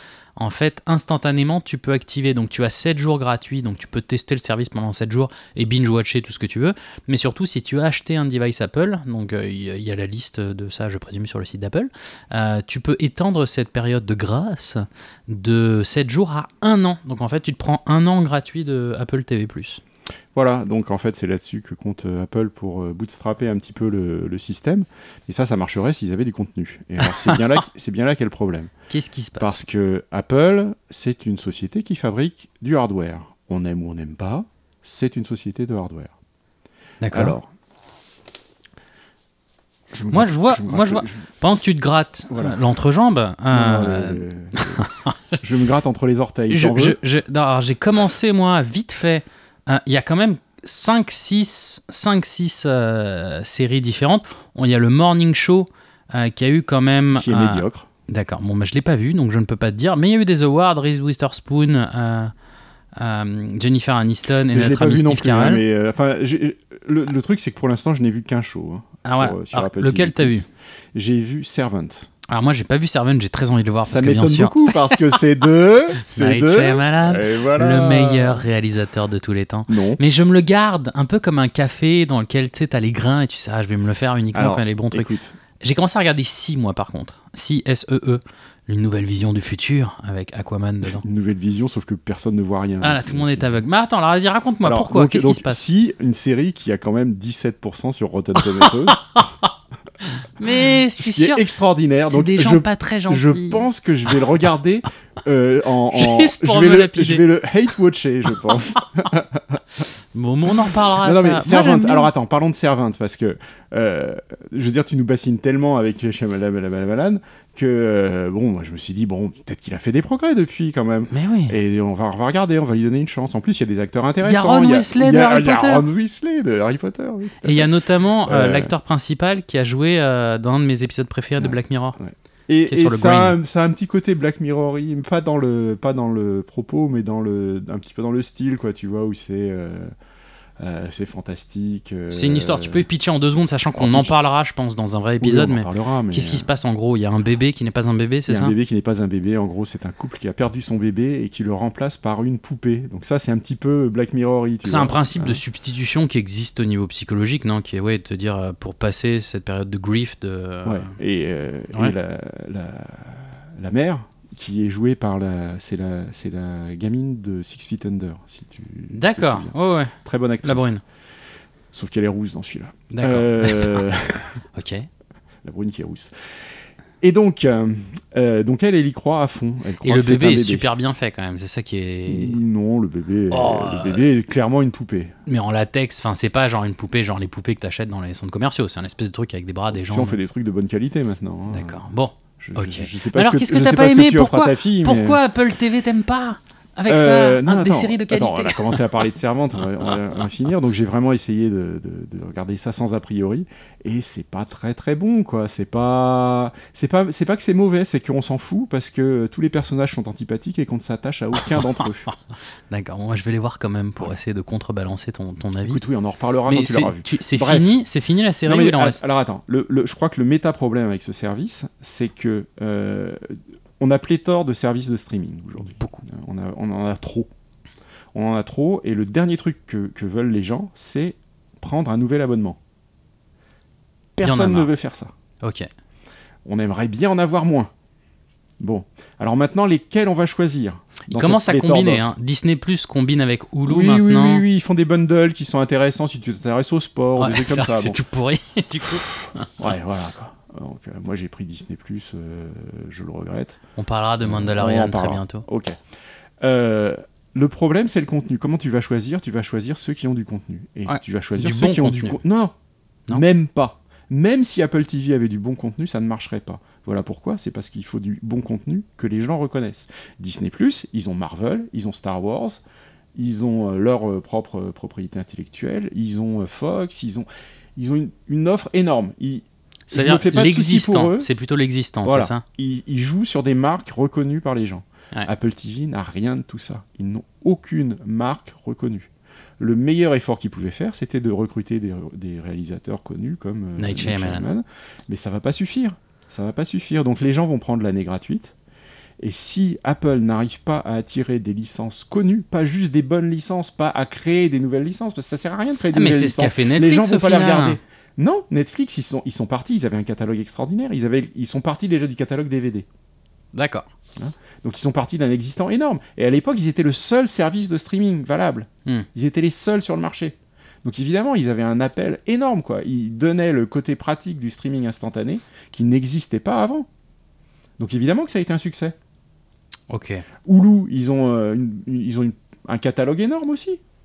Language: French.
en fait, instantanément, tu peux activer. Donc, tu as 7 jours gratuits, donc tu peux tester le service pendant 7 jours et binge-watcher tout ce que tu veux. Mais surtout, si tu as acheté un device Apple, donc euh, il y a- il y a la liste de ça, je présume, sur le site d'Apple, euh, tu peux étendre cette période de grâce de 7 jours à 1 an. Donc, en fait, tu te prends un an gratuit de Apple TV. Voilà, donc en fait, c'est là-dessus que compte euh, Apple pour euh, bootstrapper un petit peu le, le système. Et ça, ça marcherait s'ils avaient du contenu. Et alors, c'est bien là, qu- c'est bien là qu'est le problème. Qu'est-ce qui se passe Parce que Apple, c'est une société qui fabrique du hardware. On aime ou on n'aime pas, c'est une société de hardware. Alors. je me Moi, gratte- je vois- me moi, je gratte- Pendant que tu te grattes Voilà. l'entrejambe, euh, Non, euh, euh, je me gratte entre les orteils. Je- t'en veux je- je- non, alors, j'ai commencé moi vite fait. Hein, Il y a quand même 5 6 5 6 séries différentes. On- Il y a le Morning Show euh, qui a eu quand même Qui est euh, médiocre. D'accord. Bon, bah, je l'ai pas vu, donc je ne peux pas te dire. Mais il y a eu des awards, Reese Witherspoon, euh, euh, Jennifer Aniston et Mais je l'ai notre pas ami vu non Steve plus. hein, Carell. mais, euh, enfin, j'ai- le, le truc, c'est que pour l'instant, je n'ai vu qu'un show. hein, Ah, sur, voilà. euh, sur Alors, Apple lequel TV+. t'as vu J'ai vu Servant. Alors moi, j'ai pas vu Servant, j'ai très envie de le voir Ça parce que bien m'étonne sûr, beaucoup parce que c'est deux. C'est Night deux. Shyamalan, Et voilà. le meilleur réalisateur de tous les temps. Non. Mais je me le garde un peu comme un café dans lequel tu sais, t'as les grains et tu sais, ah, je vais me le faire uniquement Alors, quand il y a les bons trucs. Écoute, J'ai commencé à regarder Si, moi, par contre. Si, S-E-E, E, une nouvelle vision du futur avec Aquaman dedans. une nouvelle vision, sauf que personne ne voit rien. Ah là, tout le monde est aveugle. Mais attends, alors vas-y, raconte-moi Alors, pourquoi, donc- qu'est-ce qui donc, se passe Si, une série qui a quand même 17% sur Rotten Tomatoes, Mais je suis ce qui sûr, est extraordinaire. c'est Donc, des gens je, pas très gentils. je pense que je vais le regarder euh, en. en- Juste pour je vais me le- lapider. Je vais le hate-watcher, je pense. Bon, mais on en reparlera. Ah, Non, non, ça. mais Moi, Servante, j'aime bien. alors attends, parlons de Servante, parce que, euh, je veux dire, tu nous bassines tellement avec Shyamalan que, euh, bon, moi je me suis dit, bon, peut-être qu'il a fait des progrès depuis quand même. Mais oui. Et on va, on va regarder, on va lui donner une chance. En plus, il y a des acteurs intéressants. Ron il Weasley il de y a- Harry il y a Potter. Ron Weasley de Harry Potter, oui, tout à Et il y a notamment euh, Euh, l'acteur principal qui a joué euh, dans un de mes épisodes préférés de Ouais. Black Mirror. Et, qui est sur et le ça, a, ça a un petit côté Black Mirror, pas dans le pas dans le propos, mais dans le un petit peu dans le style, quoi. Tu vois où c'est euh, euh, c'est fantastique. euh, C'est une histoire, tu peux pitcher en deux secondes, sachant qu'on en en pitch- parlera, je pense, dans un vrai oui, épisode. on en mais parlera, mais, qu'est-ce qui se euh, passe en gros Il y a un bébé qui n'est pas un bébé, il c'est y a ça un bébé qui n'est pas un bébé. En gros, c'est un couple qui a perdu son bébé et qui le remplace par une poupée. Donc ça, c'est un petit peu Black Mirror. C'est un principe de substitution qui existe au niveau psychologique, non Qui est, ouais, de te dire, euh, pour passer cette période de grief, de. Ouais. Et, euh, et Ouais. la, la, la mère, qui est jouée par la. C'est la, c'est la gamine de Six Feet Under, si tu. te D'accord, souviens. ouais, ouais, Très bonne actrice. la brune. Sauf qu'elle est rousse dans celui-là. D'accord, Euh, ok. la brune qui est rousse. Et donc, euh, euh, donc elle, elle y croit à fond. Elle croit Et le que c'est bébé un Mm. est super bien fait quand même, c'est ça qui est. Non, le bébé, Oh, le bébé est clairement une poupée. Mais en latex, enfin, c'est pas genre une poupée, genre les poupées que t'achètes dans les centres commerciaux, c'est un espèce de truc avec des bras, des Si jambes. on fait des trucs de bonne qualité maintenant. hein. D'accord, bon. Je, Ok. je- je sais Mais pas alors, ce que, qu'est-ce que je t'as sais pas ce aimé tu offres Pourquoi- à ta fille, mais- Pourquoi Apple TV t'aime pas Avec Euh, ça, non, un- des attends, séries de attends, qualité. on a commencé à parler de Servante, on va, on va- on va finir. Donc j'ai vraiment essayé de, de- de regarder ça sans a priori, et c'est pas très très bon quoi. C'est pas, c'est pas, c'est pas que c'est mauvais, c'est qu'on s'en fout parce que tous les personnages sont antipathiques et qu'on ne s'attache à aucun d'entre eux. D'accord, moi je vais les voir quand même pour essayer de contrebalancer ton, ton avis. Écoute, oui, on en reparlera mais quand tu c'est l'auras vu. tu- c'est Bref. fini, c'est fini la série Non, ou mais il en al- reste Alors attends, le, le- je crois que le méta problème avec ce service, c'est que euh, on a pléthore de services de streaming aujourd'hui. Beaucoup. On, a- on en a trop. On en a trop. Et le dernier truc que, que veulent les gens, c'est prendre un nouvel abonnement. Il y en a Personne ne marre. veut faire ça. Ok. On aimerait bien en avoir moins. Bon. Alors maintenant, lesquels on va choisir Il dans commence cette à pléthore combiner. d'offres hein. Disney Plus combine avec Hulu oui, oui, maintenant. oui, oui, ils font des bundles qui sont intéressants si tu t'intéresses au sport ou Ouais, des trucs c'est comme vrai ça. que c'est Bon. tout pourri du coup. Ouais, voilà quoi. Donc, euh, moi j'ai pris Disney, euh, je le regrette. On parlera de On Mandalorian en très parlera. bientôt. Ok. Euh, le problème, c'est le contenu. Comment tu vas choisir Tu vas choisir ceux qui ont du contenu. Et Ouais, tu vas choisir du ceux bon qui ont du contenu. contenu. Non, Non. non, même pas. Même si Apple TV avait du bon contenu, ça ne marcherait pas. Voilà pourquoi, c'est parce qu'il faut du bon contenu que les gens reconnaissent. Disney, ils ont Marvel, ils ont Star Wars, ils ont euh, leur euh, propre euh, propriété intellectuelle, ils ont euh, Fox, ils ont, ils ont une, une offre énorme. Ils, C'est-à-dire me fais pas de soucis pour l'existant, eux. c'est plutôt l'existant, Voilà. c'est ça ils, ils jouent sur des marques reconnues par les gens. Ouais. Apple TV n'a rien de tout ça. Ils n'ont aucune marque reconnue. Le meilleur effort qu'ils pouvaient faire, c'était de recruter des, des réalisateurs connus comme euh, Night Shyamalan. Mais ça va pas suffire. Ça va pas suffire. Donc les gens vont prendre l'année gratuite. Et si Apple n'arrive pas à attirer des licences connues, pas juste des bonnes licences, pas à créer des nouvelles licences, parce que ça sert à rien de créer des Ah, mais nouvelles c'est ce qu'a licences. fait Netflix les gens au vont pas final. les regarder. Non, Netflix, ils sont, ils sont partis, ils avaient un catalogue extraordinaire, ils, avaient, ils sont partis déjà du catalogue DVD. D'accord. Donc ils sont partis d'un existant énorme. Et à l'époque, ils étaient le seul service de streaming valable. Hmm. Ils étaient les seuls sur le marché. Donc évidemment, ils avaient un appel énorme. quoi. Ils donnaient le côté pratique du streaming instantané qui n'existait pas avant. Donc évidemment que ça a été un succès. Ok. Hulu, ils ont, euh, une- une- ils ont une- un catalogue énorme aussi.